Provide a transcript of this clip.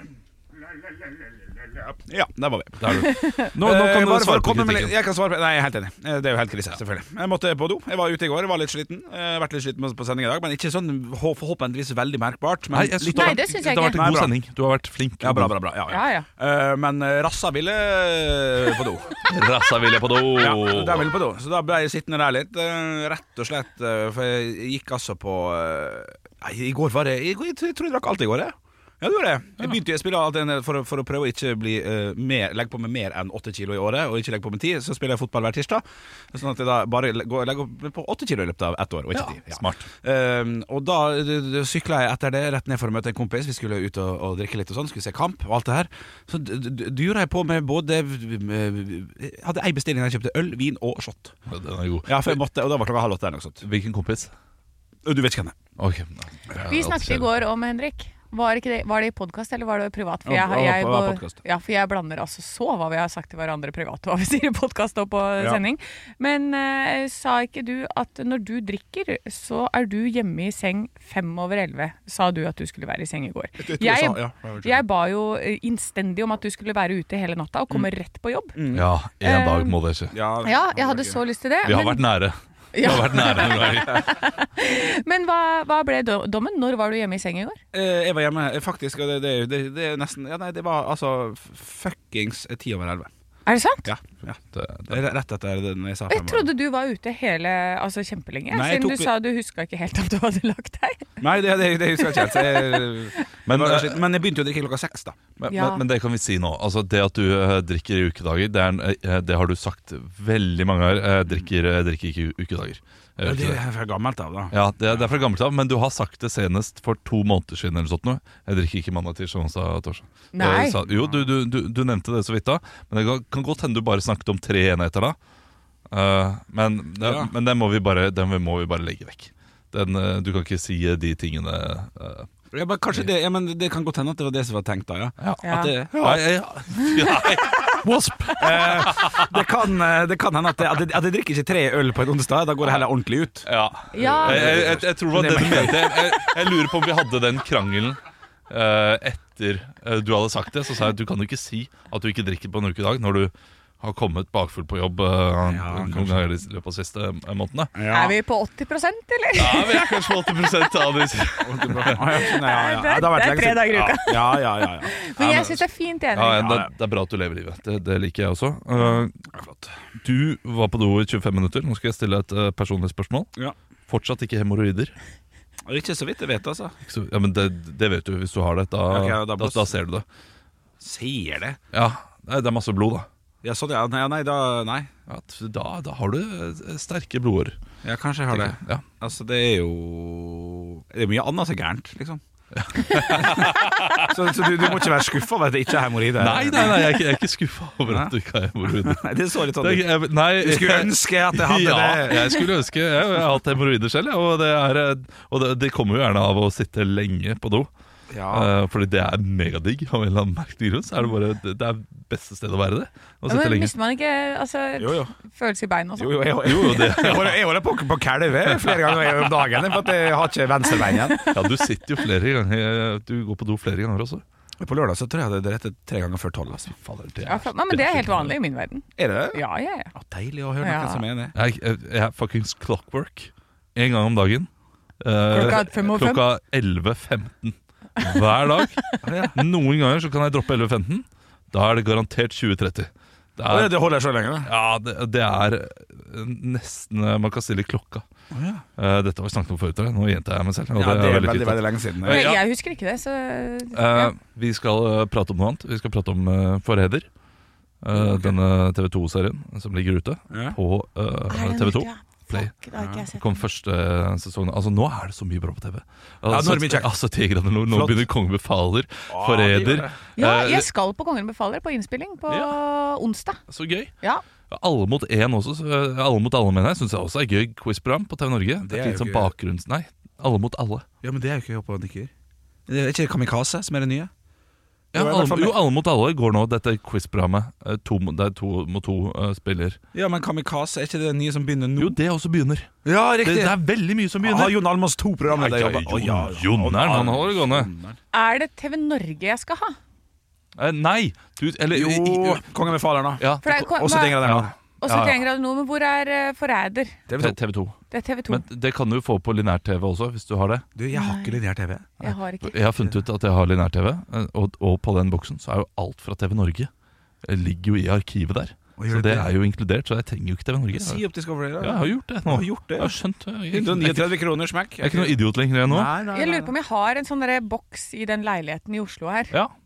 ja, der var vi. Det er du. Nå, nå Eh, kan du bare for å svare på komme med litt- kritikken. Jeg kan svare på Nei, jeg er helt enig. Eh, Det er jo helt krise, selvfølgelig. Jeg måtte på do. Jeg var ute i går, jeg var litt sliten. Eh, vært litt sliten på sending i dag, men ikke sånn hå- forhåpentligvis veldig merkbart. Men Nei, jeg synes litt- det, har Nei, vært- det synes jeg det har vært en god ikke. Nei, bra. sending. Du har vært flink. Ja, bra, bra, bra. Ja, ja. Ja, Eh, men eh, rassa ville eh, på do. Rassa ville på do. Ja, der ville på do. Så da ble jeg sittende der litt, eh, rett og slett, eh, for jeg gikk altså på eh, Nei, i går var det Jeg, jeg, tror jeg drakk alt i går, jeg. Ja, du gjorde det. Jeg begynte jeg spiller alt en- for, å- for å prøve å ikke bli, eh, mer, legge på meg mer enn åtte kilo i året, og ikke legge på meg ti, så spiller jeg fotball hver tirsdag. Sånn at jeg da bare går, legger opp på åtte kilo i løpet av ett år, og ikke ti. Ja. Smart. Ehm, og da sykla jeg etter det rett ned for å møte en kompis. Vi skulle ut og, og drikke litt og sånn, skulle se kamp og alt det her. Så d- d- dura jeg på med både Jeg hadde ei bestilling der jeg kjøpte øl, vin og shot. Den er god. Ja, for jeg måtte, og da var klokka halv åtte eller noe sånt. Hvilken kompis? Du vet ikke hvem det er. Ok vi snakket i går om Henrik. Var, ikke det, var det i podkast, eller var det privat? For Ja, jeg, det var jeg, på- går- podcast. ja, for jeg blander altså så hva vi har sagt til hverandre privat, og hva vi sier i podkast og på Ja. sending. Men eh, sa ikke du at når du drikker, så er du hjemme i seng fem over elleve? Sa du at du skulle være i seng i går. tror jeg Jeg, sa- ja, jeg vet ikke. jeg ba jo eh, innstendig om at du skulle være ute hele natta og komme rett på jobb. Mm. Ja, en dag må det skje. Ja, jeg hadde så lyst til det. Vi har men- vært nære. Vi har vært nære noen ganger. Men hva, hva ble do- dommen? Når var du hjemme i seng i går? Eh, Jeg var hjemme, eh, faktisk, og det, det, er jo- det, det er jo nesten Ja, nei, det var altså f- fuckings eh, ti over elleve. Er det sant? Ja, ja. Det, det, Det er Rett etter det når jeg sa Jeg fem. trodde du var ute hele, altså kjempelenge. Nei, jeg siden tok- du sa du huska ikke helt om du hadde lagt deg. Nei, det, det, det husker jeg ikke helt. så jeg- Men, det var eh, sliten. Men jeg begynte jo å drikke klokka seks, da. men, Ja. men, men det kan vi si nå. Altså, det at du eh, drikker i ukedager, det, er, en- eh, det har du sagt veldig mange ganger. Eh, drikker, eh, drikker ikke i ukedager. Jeg gjør Det ikke det. er fra gammelt av, da. Ja, det, er- det er fra gammelt av, men du har sagt det senest for to måneder siden. eller sånt noe. Jeg drikker ikke mandag, tirsdag, onsdag, torsdag. Det Nei. sa- jo, du, du, du, du nevnte det så vidt da, men det kan- kan godt hende du bare snakket om tre enheter da. Eh, men, det, Ja. men den, må vi bare, den må vi bare legge vekk. Den, eh, du kan ikke si eh, de tingene eh, Ja, men kanskje det, ja, men det kan godt hende at det var det som var tenkt da, ja. Ja. At det, Nei, jeg- nei. Wasp! det, kan, eh, det kan hende at jeg, at jeg, at jeg drikker ikke tre øl på en onsdag, da går det heller ordentlig ut. Ja. Ja. Jeg, jeg, jeg, jeg tror det var det du mente. Jeg, jeg, jeg lurer på om vi hadde den krangelen eh, etter eh, du hadde sagt det. Så sa jeg at du kan jo ikke si at du ikke drikker på en ukedag når du har kommet bakfull på jobb eh, Ja, noen ganger i løpet av de siste eh, månedene. Ja. Er vi på 80 eller? Ja, vi er kanskje på 80 av de Å, ja, sånn, ja, ja. Det er- har vært det er tre lenge siden. dager i uka. Ja, ja, ja, ja. Men jeg syns det er fint enig. Ja, det, det er bra at du lever livet. Det, det liker jeg også. Eh, du var på do i 25 minutter. Nå skal jeg stille et eh, personlig spørsmål. Ja. Fortsatt ikke hemoroider. Og Ikke så vidt jeg vet, altså. Ikke så- Ja, men det, det vet du hvis du har det. Da, Ok, ja, da- da, da ser du det. Sier det. Ja, Nei, det er masse blod, da. Ja, sånn, ja. Nei, ja, nei, da, nei. Ja, t- da, da har du eh, sterke blodårer. Ja, kanskje jeg har det. Ja. Altså, det er jo Det er mye annet som er gærent, liksom. så så du, du må ikke være skuffa over at det ikke er hemoroider? Nei, nei, nei, jeg er ikke, jeg er ikke skuffa over at du ikke har hemoroider. Nei, det så litt sånn Det er ut. ikke- jeg- Nei, Du skulle jeg- ønske at jeg hadde ja, det. jeg skulle ønske Jeg, jeg har hatt hemoroider selv, jeg, og, det, er, eh, og det, det kommer jo gjerne av å sitte lenge på do. Ja. Eh, fordi det er megadigg. Av en eller annen merkelig grunn så er det bare det, det er beste stedet å være det. Å Ja, sitte men lenge. mister man ikke altså, Jo, jo. følelse i beina og Jo, sånn? jo, jeg, Jo, jo, det- jeg, holder, jeg holder på på kalve flere ganger om dagen for at jeg har ikke venstrebeinet. Ja, du sitter jo flere ganger eh, Du går på do flere ganger også. På lørdag så tror jeg det er rett tre ganger før tolv. Altså. Fader, det Ja, for, nei, men det er helt vanlig i min verden. Er det det? Ja, ja, ja. Ja, deilig å høre noen Ja. som er enig. Jeg, jeg, jeg er fuckings clockwork. En gang om dagen. Eh, Klokka fem og fem? klokka 11.15 hver dag. Noen ganger så kan jeg droppe 11.15. Da er det garantert 20.30. Det Ja, er, det holder jeg så lenge, da. ja, det, det er nesten eh, Man kan stille klokka. Eh, dette har vi snakket om før. tror jeg. Nå gjentar jeg meg selv. og er Ja, det er veldig veldig, fint. veldig lenge siden. Ja. Jeg husker ikke det, så Eh, ja. vi skal eh, prate om noe annet. Vi skal prate om eh, Forræder. Eh, Denne TV 2-serien som ligger ute Ja. på eh, TV 2. Play. Kom første sesongen Altså Nå er det så mye bra på TV. Altså, nå er det mye kjekt. altså, Tigraner nord. Nå Flott. begynner Kongen befaler, Å, det Forræder. gjør det. ja, Eh, jeg skal på Kongen befaler på innspilling på onsdag. Så gøy. Ja. Alle mot én også. så, eh, Alle mot alle, mener jeg. Syns jeg også er gøy quiz-program på TV Norge. Det Det er, er litt jo sånn gøy. bakgrunns... Nei. Alle mot alle. Ja, men det er jo ikke oppå nikker. Det er ikke Kamikaze som er det nye? Ja, Jo, i hvert alle, fall- jo, alle mot alle går nå, dette quiz-programmet. Eh, to mot- Det er to mot to eh, spiller. Ja, men Kamikaze er ikke det nye som begynner nå? Jo, det også begynner. Ja, Det, det riktig! er veldig mye som ah, begynner. Jon Almaas to programmer Nei, der jobber. Jon- Å, ja, ja. Jonneren, han holder det gående. Jonneren. Er det TV Norge jeg skal ha? Eh, Nei! Du, eller i- Jo, i- Kongen befaler, da. Ja, For det er, Og så trenger jeg den. Også trenger jeg noe, men hvor er eh, Forræder? TV 2. TV 2. Det er TV 2. Men det kan du få på lineær-TV også, hvis du har det. Du, jeg har ikke lineær TV. Jeg har ikke. Jeg har funnet ut at jeg har lineær-TV, eh, og, og på den boksen så er jo alt fra TV Norge eh, ligger jo i arkivet der. Å, gjør Så det det det? er jo inkludert, så jeg trenger jo ikke TV Norge. Si Ja, opp Discovery, da. jeg har gjort det nå. Du har gjort det, Jeg ja. har skjønt det. Jeg, jeg, jeg, 139 kroner, smekk. er ikke noen idiot lenger jeg nå. Nei, nei, Jeg nei, lurer på om jeg har en sånn derre boks i den leiligheten i Oslo her, Ja,